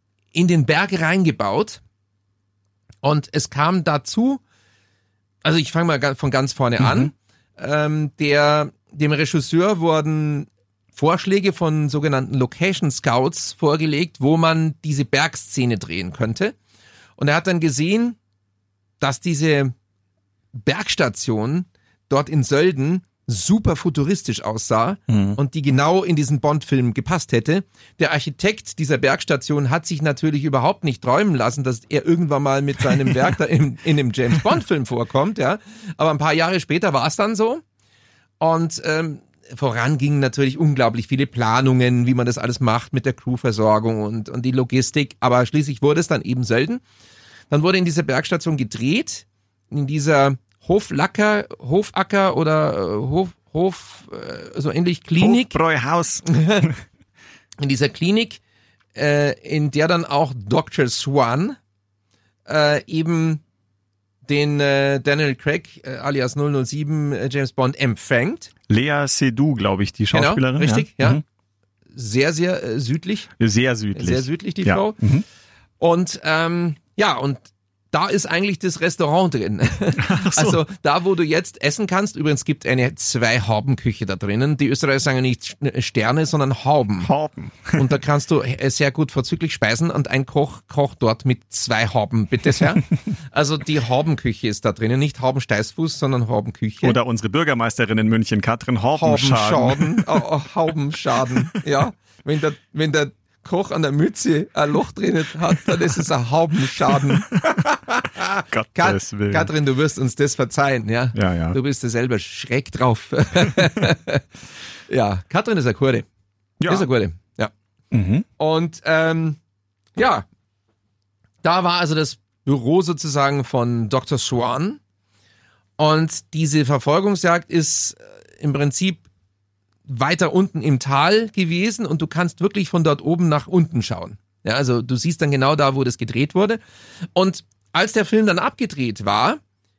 in den Berg reingebaut. Und es kam dazu, also ich fange mal ga- von ganz vorne an, ähm, der, dem Regisseur wurden Vorschläge von sogenannten Location Scouts vorgelegt, wo man diese Bergszene drehen könnte. Und er hat dann gesehen, dass diese Bergstation dort in Sölden super futuristisch aussah und die genau in diesen Bond-Film gepasst hätte. Der Architekt dieser Bergstation hat sich natürlich überhaupt nicht träumen lassen, dass er irgendwann mal mit seinem Werk da in, in einem James Bond-Film vorkommt, ja. Aber ein paar Jahre später war es dann so. Und ähm, voran gingen natürlich unglaublich viele Planungen, wie man das alles macht mit der Crewversorgung und, und die Logistik. Aber schließlich wurde es dann eben Sölden. Dann wurde in dieser Bergstation gedreht, in dieser Hoflacker, Hofacker oder äh, Hof, Hof, äh, so ähnlich Klinik Hofbräuhaus. in dieser Klinik, äh, in der dann auch Dr. Swan äh, eben den äh, Daniel Craig äh, alias 007 äh, James Bond empfängt. Lea Seydoux, glaube ich, die Schauspielerin. Genau, richtig, ja. Mhm. Sehr, sehr äh, südlich, Sehr südlich. sehr südlich die ja. Frau. Mhm. Und ähm, ja, und da ist eigentlich das Restaurant drin. Also da, wo du jetzt essen kannst, übrigens gibt eine zwei Haubenküche da drinnen. Die Österreicher sagen ja nicht Sterne, sondern Hauben. Hauben. Und da kannst du äh, sehr gut vorzüglich speisen und ein Koch kocht dort mit zwei Hauben, bitte sehr. Also die Haubenküche ist da drinnen, nicht Haubensteißfuß, sondern Haubenküche. Oder unsere Bürgermeisterin in München, Katrin Haubenschaden. Horbenschaden. Oh, oh, Haubenschaden, ja. Wenn der, wenn der Koch an der Mütze ein Loch drin hat, dann ist es ein Haubenschaden. Kat Um Gottes Willen. Katrin, du wirst uns das verzeihen, ja? Ja, ja. Du bist ja selber schräg drauf. ja, Katrin ist eine Kurde. Ja. Ist eine Kurde, ja. Mhm. Und ähm, ja, da war also das Büro sozusagen von Dr. Swan. Und diese Verfolgungsjagd ist äh, im Prinzip weiter unten im Tal gewesen und du kannst wirklich von dort oben nach unten schauen. Ja, also du siehst dann genau da, wo das gedreht wurde. Und als der Film dann abgedreht war,